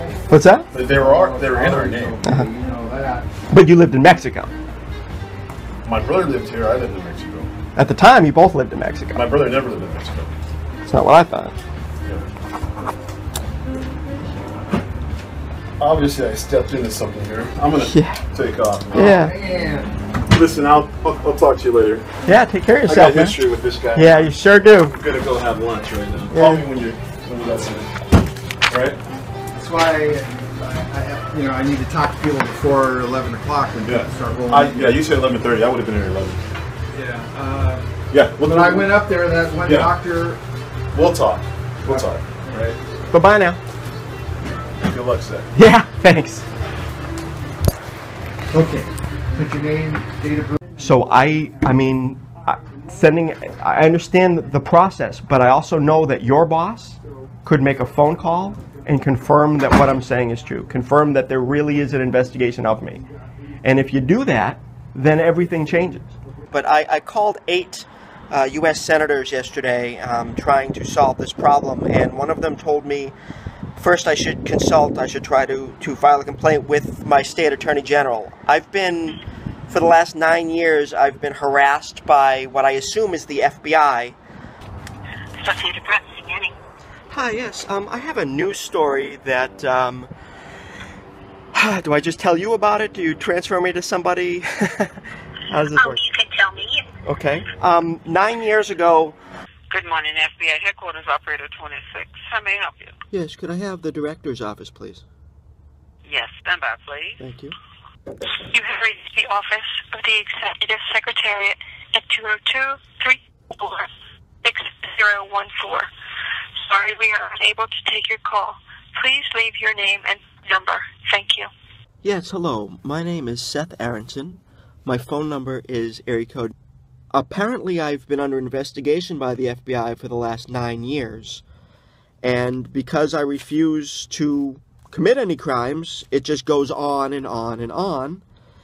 What's that? But they were our, they were in our name. Uh-huh. But you lived in Mexico. My brother lived here. I lived in Mexico. At the time, you both lived in Mexico. My brother never lived in Mexico. That's not what I thought. Obviously, I stepped into something here. I'm gonna Yeah. take off. Yeah. Listen, I'll, I'll I'll talk to you later. Yeah, take care of yourself. I yourself, got man. history with this guy. Yeah, you sure do. I'm gonna go have lunch right now. Yeah. Call me when you're when you got something. Right? That's why I, I, you know, I need to talk to people before 11 o'clock when Yeah. people start rolling. I, yeah, you said 11:30. I would have been here at 11. Yeah. Uh, Yeah. Well, when I went up there, that one Yeah. doctor. We'll talk. We'll talk. Right? Bye bye now. Good luck, Seth. Yeah, thanks. Okay. Put your name, date of birth. So I, I mean, sending. I understand the process, but I also know that your boss could make a phone call and confirm that what I'm saying is true. Confirm that there really is an investigation of me. And if you do that, then everything changes. But I, I called eight uh, U.S. senators yesterday um, trying to solve this problem, and one of them told me first I should consult, I should try to, to file a complaint with my state attorney general. I've been, for the last nine years, I've been harassed by what I assume is the FBI. Hi, yes. Um, I have a news story that. Um, do I just tell you about it? Do you transfer me to somebody? How does this Oh, work? you can tell me. Okay. Um, nine years ago. Good morning, FBI headquarters, operator 26. How may I help you? Yes, could I have the director's office, please? Yes, stand by, please. Thank you. You have reached the office of the Executive Secretariat at 202-344-6014. Sorry, we are unable to take your call. Please leave your name and number. Thank you. Yes, hello. My name is Seth Aronson. My phone number is area code. Apparently, I've been under investigation by the FBI for the last nine years. And because I refuse to commit any crimes, it just goes on and on and on.